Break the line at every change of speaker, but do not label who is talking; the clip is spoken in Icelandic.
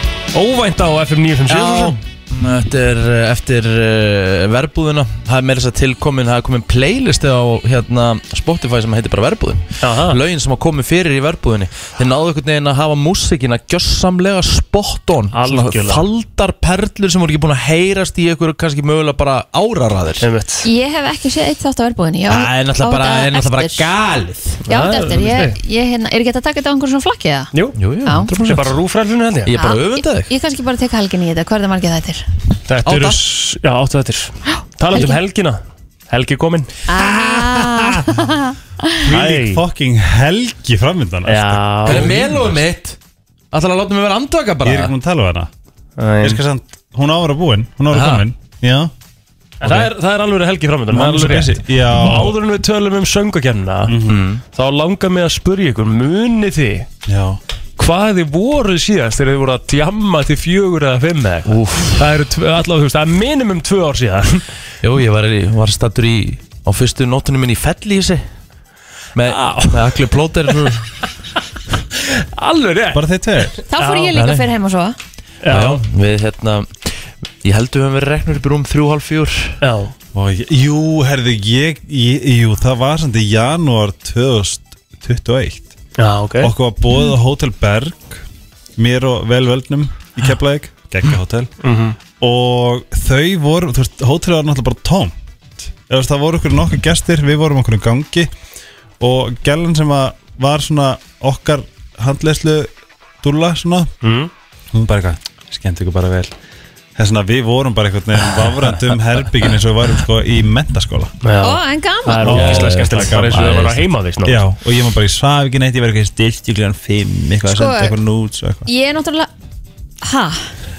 Óvænt á FM 957
Já, Þetta er eh, eftir uh, verbúðina Það er meira þess að tilkomin, það er komin playlisti á hérna, Spotify sem heitir bara verbúðin
Aha.
Lögin sem að komi fyrir í verbúðinni Þeir náðu einhvern veginn að hafa músikina gjössamlega spot on Svona
Algjörlega.
Faldar perlur sem voru ekki búin að heyrast í ykkur kannski mögulega bara áraraðir
Einmitt.
Ég hef ekki séð eitt þátt á verbúðinni Ég á-
Það er náttúrulega
á
bara,
þetta
er náttúrulega bara
eftir.
galið
Já,
Það
þetta
er
eftir,
alveg
ég, ég hérna, er ekki hægt að taka þetta á einhverjum svona flakki eða?
Jú,
Jú, jú,
Já.
100%.
sem bara rúfrælfinu held ég
Ég bara
Já,
öfunda
Ég,
þig
ég kannski bara tek helgin í þetta, hvað er það margir þættir?
Þetta eru,
Átta.
s- já, áttu þettir Talandi um helgina Helgi komin
Ah,
Hvílík fucking helgi framvindan alltaf.
Já
Það er melóið mitt Ætlar að láta mig vera andvaka
Ég er
bara
ekki búin að tala um hana
Æ.
Ég skal samt, hún ára búin, hún ára
Aha.
komin Já,
En Það er, það er alveg helgi framöndan
Mamma svo busy. Já. Mhm.
Áður en við tölum um söngakennina Þá langar mig að spurja ykkur Munið þið
já
hvað þið voru síðast þegar þið voru að djamma til fjögur eða fimm eða eitthvað? það eru tvö- allavega, þú veist, það er minimum tvö ár síðan
Jú, ég var, var stattur í á fyrstu nótunum minn í fellísi með, með allir plóter Já,
alveg rétt
Bara þeir tveir
þá fór ég líka fyrir heim og svo
já, við hérna Ég held við höfum verið reknur upp í rúm 3,5-4
já,
Ó, ég- Jú, herði, ég, ég, jú, það var samt í janúar 2021
já ok
Okkur var bóðið á Hotel Berg Mér og velvöldnum í Keflavík Gekka hótel Og þau voru, þú veist, hótelið var náttúrulega bara tóm Eða það voru okkur nokkuð gestir Við vorum okkur í gangi Og gælan sem að var svona Okkar handleyslu Dúlla svona
Mhm.
Hún bara eitthvað, skemmt ykkur bara vel Þess vegna við vorum bara einhvern veginn Vavrandi um herbyggin eins og við varum sko Í mentaskóla
já.
Ó, en
það
gaman
er
Ó,
ógeðslega
þetta
skemmtilegt
er
bara eins og það
gaman.
var að heima því
Já, og ég maður bara, ég svaf ekki neitt, ég var eitthvað stilt í klíðan 5, eitthvað að
Sko-
senda eitthvað núts og eitthvað
Ég er náttúrulega, ha,